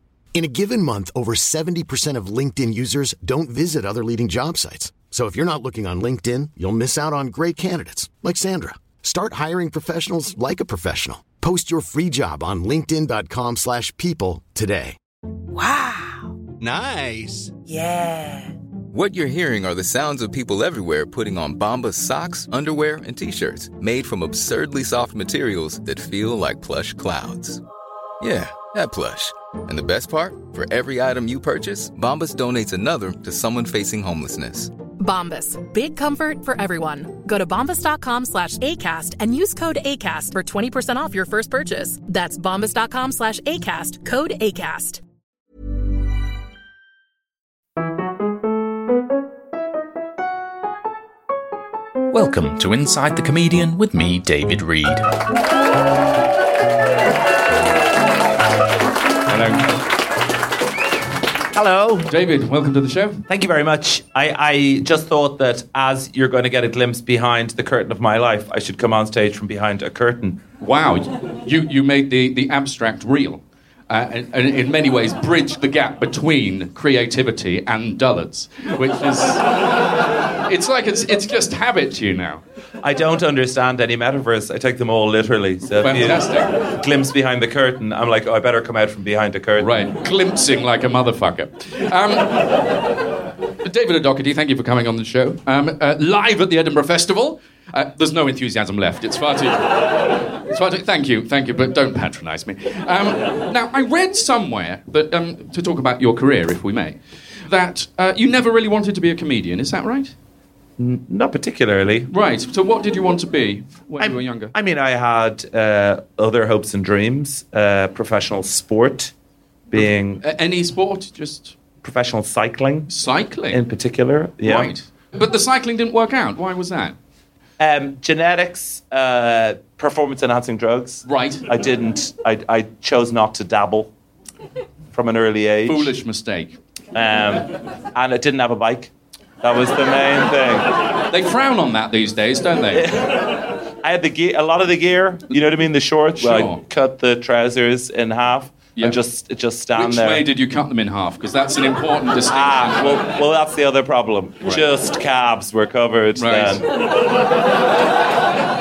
In a given month, over 70% of LinkedIn users don't visit other leading job sites. So if you're not looking on LinkedIn, you'll miss out on great candidates like Sandra. Start hiring professionals like a professional. Post your free job on linkedin.com/people slash people today. Wow. Nice. Yeah. What you're hearing are the sounds of people everywhere putting on Bombas socks, underwear, and t-shirts made from absurdly soft materials that feel like plush clouds. Yeah, that plush. And the best part? For every item you purchase, Bombas donates another to someone facing homelessness. Bombas. Big comfort for everyone. Go to bombas.com slash ACAST and use code ACAST for 20% off your first purchase. That's bombas.com slash ACAST. Code ACAST. Welcome to Inside the Comedian with me, David Reed. Hello. David, welcome to the show. Thank you very much. I, I just thought that as you're going to get a glimpse behind the curtain of my life, I should come on stage from behind a curtain. Wow, you, you made the, the abstract real, uh, and, and in many ways bridged the gap between creativity and dullards, which is. It's like it's, it's just habit to you now. I don't understand any metaphors. I take them all literally. So if you- Fantastic. glimpse behind the curtain. I'm like, oh, I better come out from behind a curtain. Right, glimpsing like a motherfucker. Um, David O'Doherty, thank you for coming on the show. Um, uh, live at the Edinburgh Festival. Uh, there's no enthusiasm left. It's far too. It's far too. Thank you, thank you, but don't patronise me. Um, now, I read somewhere that um, to talk about your career, if we may, that uh, you never really wanted to be a comedian. Is that right? Not particularly. Right. So, what did you want to be when you were younger? I mean, I had uh, other hopes and dreams. Uh, professional sport, being A- any sport, just professional cycling cycling. in particular. Yeah. Right. But the cycling didn't work out. Why was that? Um, genetics, uh, performance enhancing drugs. Right. I didn't. I, I chose not to dabble from an early age. Foolish mistake. Um, and I didn't have a bike. That was the main thing. They frown on that these days, don't they? I had the gear, a lot of the gear. You know what I mean? The shorts. where Sure. I cut the trousers in half Yeah. and just just stand Which there. way did you cut them in half? Because that's an important distinction. Ah, well, well, that's the other problem. Just cabs were covered Right. then.